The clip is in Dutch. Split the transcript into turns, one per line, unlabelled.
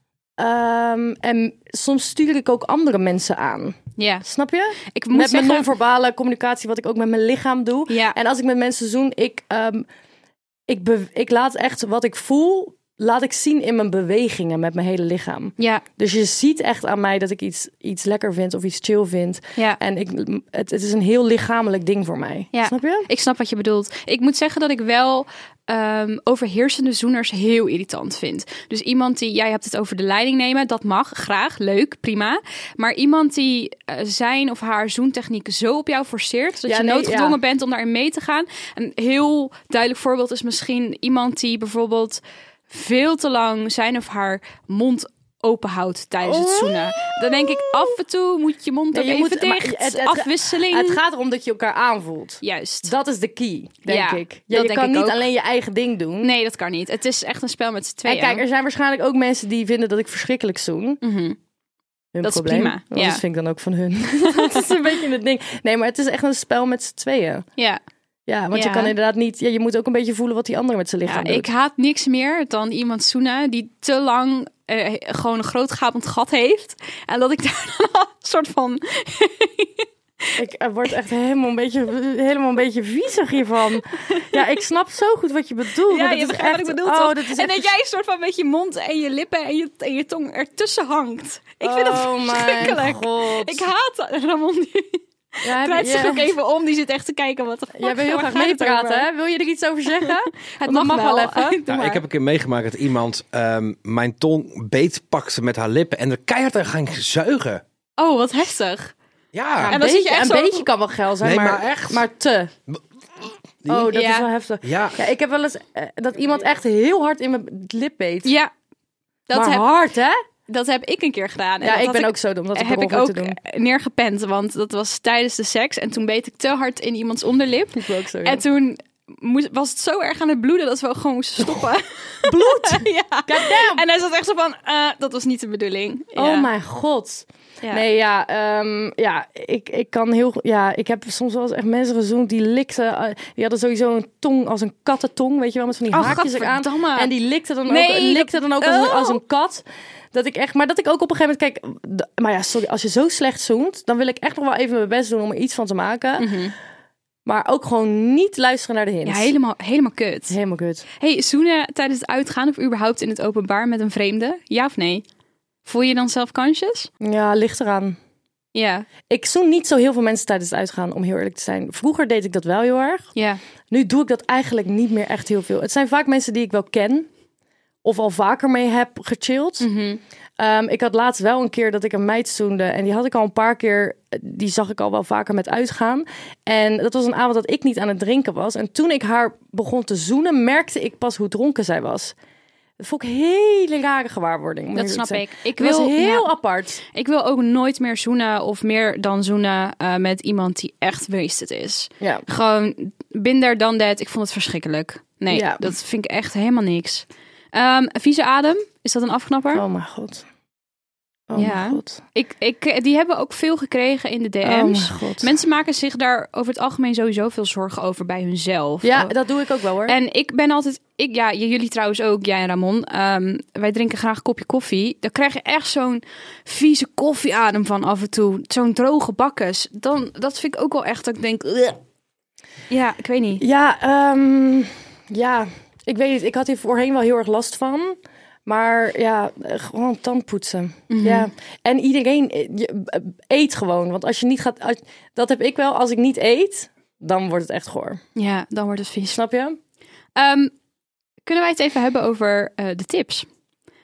Ehm, en soms stuur ik ook andere mensen aan.
Ja,
Snap je?
ik moet
met mijn
zeggen...
non-verbale communicatie, wat ik ook met mijn lichaam doe.
Ja.
En als ik met mensen zoen, ik, ehm, ik, be- ik laat echt wat ik voel, laat ik zien in mijn bewegingen met mijn hele lichaam.
Ja,
Dus je ziet echt aan mij dat ik iets, iets lekker vind of iets chill vind.
ja.
En ik, het, het is een heel lichamelijk ding voor mij.
Ja.
Snap je?
Ik snap wat je bedoelt. Ik moet zeggen dat ik wel ehm, overheersende zoeners heel irritant vind. Dus iemand die, jij hebt het over de leiding nemen, dat mag, graag, leuk, prima. Maar iemand die eh, zijn of haar zoentechniek zo op jou forceert, dat
Ja,
je
nee,
noodgedwongen
ja.
bent om daarin mee te gaan. Een heel duidelijk voorbeeld is misschien iemand die bijvoorbeeld veel te lang zijn of haar mond openhoudt tijdens het zoenen. Dan denk ik, af en toe moet je mond
Ja,
ook
je
even
moet- maar
dicht.
het- het-
afwisseling.
Het gaat erom dat je elkaar aanvoelt.
Juist.
Dat is de key, denk
Ja,
ik.
dat
Ja, je
denk
kan
ik
niet
ook.
alleen je eigen ding doen.
Nee, dat kan niet. Het is echt een spel met z'n
En
tweeën.
kijk, er zijn waarschijnlijk ook mensen die vinden dat ik verschrikkelijk zoen.
Mhm.
Hun
Dat is
probleem.
prima,
Want
ja.
Dat vind ik dan ook van hun. dat is een beetje het ding. Nee, maar het is echt een spel met z'n tweeën.
Ja,
Ja, want
Ja.
je kan inderdaad niet... Ja, je moet ook een beetje voelen wat die ander met zijn
ja
lichaam doet.
ik haat niks meer dan iemand zoenen die te lang eh, gewoon een groot gapend gat heeft. En dat ik daar dan een soort van
Ik eh, word echt helemaal een beetje, helemaal een beetje viezig hiervan. Ja, ik snap zo goed wat je bedoelt. maar
Ja,
dat
je
is
begrijpt
echt,
wat ik bedoel,
oh,
toch?
Dat is
en
echt
dat jij een soort van met je mond en je lippen en je, en je tong ertussen hangt. Ik vind dat
Oh mijn
verschrikkelijk.
god.
Ik haat dat. Ramon, die
Ja, heb-
draait zich
ja.
ook even om. Die zit echt te kijken wat de fuck.
Jij wil heel
waar
graag
gaat het over?
meepraten, hè? Wil je er iets over zeggen?
Het
Want dat mag wel even.
Doe maar.
Nou, ik heb een keer meegemaakt dat iemand ehm, mijn tong beetpakte met haar lippen en er keihard aan ging zuigen.
Oh, wat heftig.
Ja,
En dan zit je echt
een
zo-
beetje kan wel geil zijn,
Nee,
maar,
maar echt.
maar te.
Die?
Oh, dat
Ja.
is wel heftig.
ja.
Ja, ik heb wel eens eh, dat iemand echt heel hard in mijn lip beet.
Ja, dat,
maar
heb,
hard, hè?
dat heb ik een keer gedaan. En
Ja,
dat
ik
had
ben ook zo dom dat
heb ik
te
ook
doen.
eh, neergepend, want dat was tijdens de seks. En toen beet ik te hard in iemands onderlip.
Ik ben ook zo.
En toen moest, was het zo erg aan het bloeden dat we ook gewoon moesten stoppen. Bloed? ja. En hij zat echt zo van, eh, dat was niet de bedoeling.
ja.
Ja.
Oh mijn god.
Ja.
Nee, ja, ehm, ja ik, ik kan heel... go- Ja, ik heb soms wel eens echt mensen gezoend die likten... eh, die hadden sowieso een tong als een kattentong, weet je wel, met van die
Oh,
haakjes eraan.
gadverdamme.
En die likte dan ook,
Nee,
likte dan ook als,
oh.
als een kat. Dat ik echt, maar dat ik ook op een gegeven moment kijk, d- maar ja, sorry, als je zo slecht zoent, dan wil ik echt nog wel even mijn best doen om er iets van te maken. Maar ook gewoon niet luisteren naar de hints.
Mhm. Ja, helemaal, helemaal kut.
Helemaal kut.
Hey, zoenen tijdens het uitgaan of überhaupt in het openbaar met een vreemde? Ja of nee? Voel je je dan self-conscious?
Ja, ligt eraan.
Ja.
Ik zoen niet zo heel veel mensen tijdens het uitgaan, om heel eerlijk te zijn. Vroeger deed ik dat wel heel erg.
Ja.
Nu doe ik dat eigenlijk niet meer echt heel veel. Het zijn vaak mensen die ik wel ken. Of al vaker mee heb gechilled.
Mhm.
Ehm, ik had laatst wel een keer dat ik een meid zoende. En die had ik al een paar keer. Die zag ik al wel vaker met uitgaan. En dat was een avond dat ik niet aan het drinken was. En toen ik haar begon te zoenen, merkte ik pas hoe dronken zij was. Dat vond ik een hele rare gewaarwording. moet
Dat
eerlijk
snap
zijn.
ik. Ik
Het was
wil-
heel
ja.
apart.
Ik wil ook nooit meer zoenen of meer dan zoenen eh, met iemand die echt wasted is.
Ja.
Gewoon binder dan dat. Ik vond het verschrikkelijk. Nee,
Ja.
dat vind ik echt helemaal niks. Ehm vieze adem, is dat een afknapper?
Oh mijn god. Oh
Ja.
mijn god.
Ik, ik, die hebben ook veel gekregen in de
Oh mijn
DM's.
god.
Mensen maken zich daar over het algemeen sowieso veel zorgen over bij hunzelf.
Ja,
Oh.
dat doe ik ook wel hoor.
En ik ben altijd, ik, ja, j- jullie trouwens ook, jij en Ramon. ehm, wij drinken graag een kopje koffie. Dan krijg je echt zo'n vieze koffieadem van af en toe. Zo'n droge bakkes. Dan, dat vind ik ook wel echt dat ik denk. "Ugh." Ja, ik weet niet.
Ja, ehm, ja, ik weet het. Ik had hier voorheen wel heel erg last van. Maar ja, eh, gewoon tandpoetsen. Ja. En iedereen eh, je, eh, eet gewoon. Want als je niet gaat. als- dat heb ik wel. Als ik niet eet, dan wordt het echt goor.
Ja, dan wordt het vies.
Snap je?
Ehm, kunnen wij het even hebben over eh, de tips?